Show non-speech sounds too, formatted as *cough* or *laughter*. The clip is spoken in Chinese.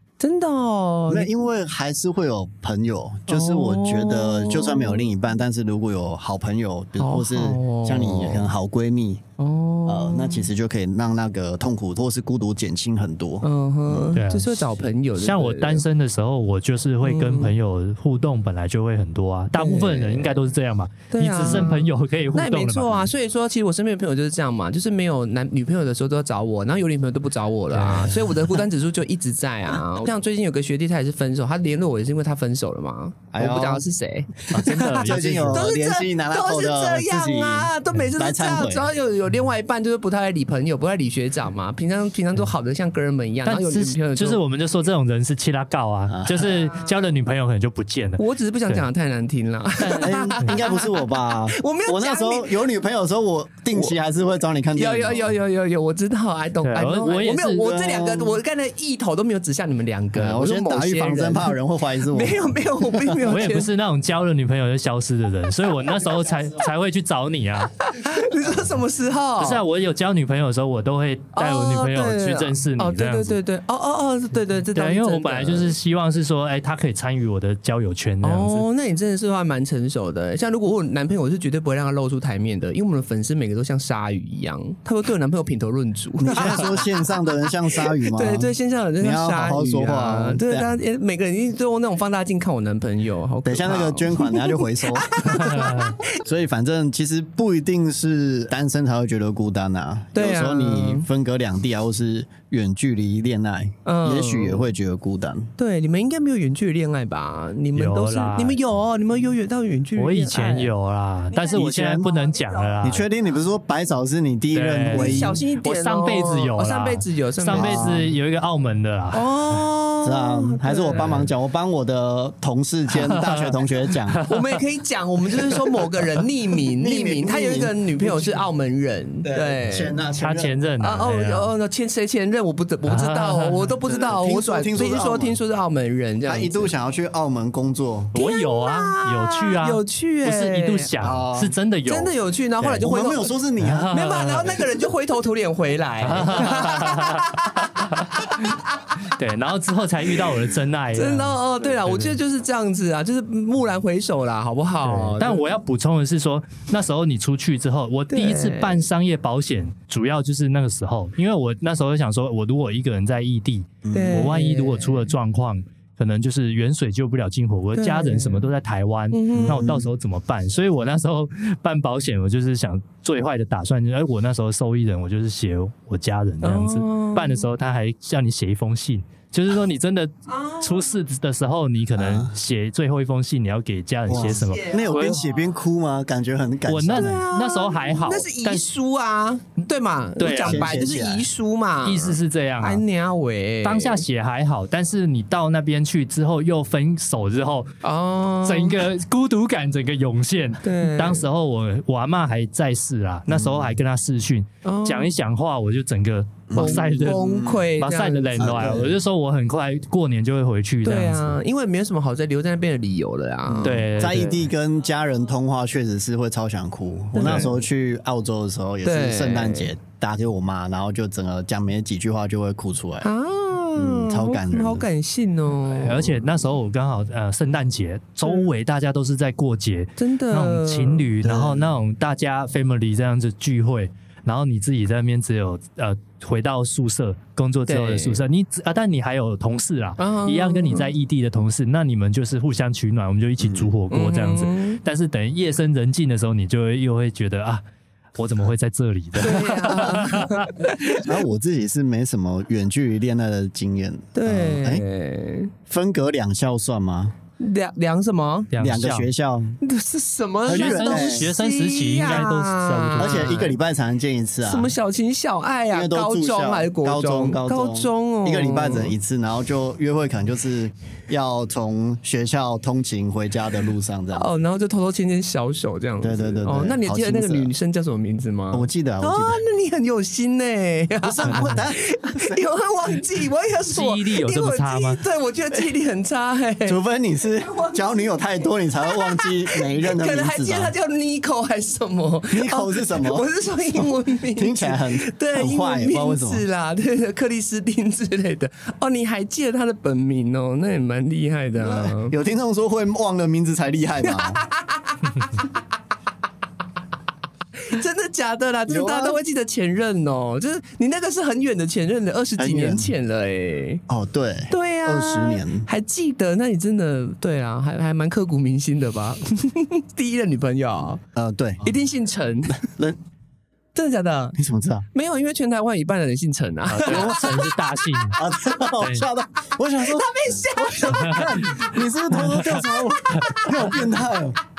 真的哦，没有，你因为还是会有朋友，就是我觉得哦就算没有另一半，但是如果有好朋友，比如好好或是哦像你可能好闺蜜，哦呃，，那其实就可以让那个痛苦或是孤独减轻很多。嗯哼，对啊就是会找朋友。像我单身，身的时候，我就是会跟朋友互动，本来就会很多啊。大部分人应该都是这样嘛，嗯对你啊只剩朋友可以互那也没动了错嘛。啊。所以说，其实我身边的朋友就是这样嘛，就是没有男女朋友的时候都要找我，然后有女朋友都不找我了、啊，所以我的孤单指数就一直在啊。 *laughs* 像最近有个学弟，他也是分手，他联络我也是因为他分手了嘛，哎呦我不知道是谁。啊 *laughs* 真 *laughs* 的最近有都是联系这拿拉都口是的这样啊，自己都每次都来这忏样。悔只要有有另外一半，就是不太爱理朋友，不太爱理学长嘛。平常平常都好的像哥们一样，然但后有女朋友是就是我们就说这种人是气拉告啊，就是交了女朋友可能就不见了。我只是不想讲的太难听了。哎应该不是我吧？ *laughs* 我没有我那时讲候有女朋友的时候，我定期还是会找你看电有影。有有有有有，我知道，I don't 对 I don't，我我我也没有，是嗯我这两个我刚才一头都没有指向你们两对，啊个，我说先某打预些防针，人怕有人会怀疑是 *laughs* 我。没有没有，我并没有， *laughs* 我也不。是那种交了女朋友就消失的 *laughs* 人，所以我那时候才才会去找你啊。你说什么时候？不是啊，我有交女朋友的时候，我都会带我女朋友哦对去认识哦，你这对样对子。对对，哦哦哦，对对，这倒对，啊是因为我真本来的就是希望是说，哎，她可以参与我的交友圈这样子。哦，那你真的是还蛮成熟的欸。像如果我有男朋友，我是绝对不会让他露出台面的，因为我们的粉丝每个都像鲨鱼一样，他会对我男朋友品头论足。你现在说线上的人像鲨鱼吗？ *laughs* 对对，线上人真的你要像鲨好好鱼说话啊哦！对，这大样家每个人一定都用那种放大镜看我男朋友，好可怕哦。等一下那个捐款，等一下就回 *laughs* 收。所以反正其实不一定是单身才会觉得孤单啊，对啊有时候你分隔两地啊，或是远距离恋爱，嗯也许也会觉得孤单。对，你们应该没有远距离恋爱吧？你们都有是啦你们有哦，你们有远到远距离？我以前。有哎啦，但是我现在不能讲了啊啦。你确定你不是说白嫂是你第一任对唯你一？小心一点哦、我上辈子有哦啦上辈子有，上辈子有一个澳门的啦， *laughs* 哦，是啊，还是我对帮忙讲，我帮我的同事兼大学同学讲。我们也可以讲，我们就是说某个人匿 *laughs* 名，匿匿名名，他有一个女朋友是澳门人， *laughs* 对。前啊，他前任啊啊，哦对啊哦，那前谁前任我不知我不知道哦，我都不知道哦，对我对听说转听说是澳说门听说是澳门人这他样一子，度想要去澳门工作，我有啊，有趣啊，有趣欸不是一度想哦，是真的有，真的有趣，然后后来就我回们头没 *laughs* 有说是你 *laughs* 啊。没有吧，然后那个人就灰头土脸回来，对，然后之后才遇到我的真爱啊了，真的哦，对了，我觉得就是这样子啊，就是蓦然回首啦，好不好？对但我要补充的是说，那时候你出去之后，我第一次办商业保险，主要就是那个时候，因为我那时候想说，我如果一个人在异地，嗯对我万一如果出了状况，可能就是远水救不了近火，我的家人什么都在台湾，那我嗯到时候怎么办？所以我那时候办保险，我就是想最坏的打算，就是哎，我那时候受益人，我就是写我家人这样子。哦办的时候，他还叫你写一封信。就是说，你真的哦出事的时候，你可啊能写最后一封信，你要给家人写什么？那有边写边哭吗？感觉很感我伤那欸那时候还好，那是遗但是书啊，对嘛？对啊我讲白就是遗书嘛，意思是这样啊安。娘喂，当下写还好，但是你到那边去之后又分手之后，哦，整个孤独感整个涌现。对当时候我我阿妈还在世啦，那时候还跟她视讯哦，讲一讲话，我就整个马赛的崩溃，马赛的人这来，样子我就说我很快过年就会回去这对样子。啊，因为没有什么好在留在那边的理由了啊。，对，在异对地跟家人通话，确实是会超想哭。我那时候去澳洲的时候，也对是圣诞节打给我妈，然后就整个讲没几句话就会哭出来。啊，嗯超感人的好感性哦，而且那时候我刚好呃圣诞节，周围大家都是在过节，真的那种情侣，然后那种大家 family 这样子聚会，然后你自己在那边只有呃回到宿舍工作之后的宿舍，你只啊但你还有同事啦，嗯啊一样跟你在异地的同事，那你们就是互相取暖，我们就一起煮火锅这样子。 *laughs* 嗯但是等于夜深人静的时候，你就会又会觉得啊，我怎么会在这里 *laughs* 的？对啊，然后我自己是没什么远距离恋爱的经验。嗯哎、对，分隔两校算吗？量量什么？两两个校学校，这是什么学生东西呀啊学生时期应该都是差不多欸而且一个礼拜才能见一次啊。什么小情小爱因呀、为都高住中啊校还是国高中高中中哦，一个礼拜只能一次，然后就约会可能就是要从学校通勤回家的路上这样。哦，然后就偷偷牵牵小手这样子。对对对对哦，那你还记得那个好青涩女生叫什么名字吗？我记得啊，我记哦得，那你很有心呢、 *laughs* 不是啊我等下，有会忘 *laughs* 记，我也是我记忆力有这么差吗因为我记忆对，我觉得记忆力很 *laughs* 差哎、除非你是交女友太多，你才会忘记每一任的可名能还记字得他吧？叫 Nico 还是什么哦 Nico 是什么我是说英文名字，听起来很对很英坏，文不知道名为什么。字啦，对克里斯汀之类的。哦，你还记得他的本名哦，那也蛮厉害的啊。有听众说会忘了名字才厉害嘛？ *laughs* 真的假的啦？真有的啊大家都会记得前任哦，就是你那个是很远的前任的，二十几年前了哎、哦，对，对呀、啊， 20年还记得？那你真的对啊，还还蛮刻骨铭心的 *laughs* 吧？第一任女朋友呃，对，一定姓 *laughs* 陈，人真的假的？你怎么知道？没有，因为全台湾一半的人姓陈啊。流程是大姓，啊，真的我吓到，我想说，你是不是偷偷调查我？你好变态 *laughs* 哦！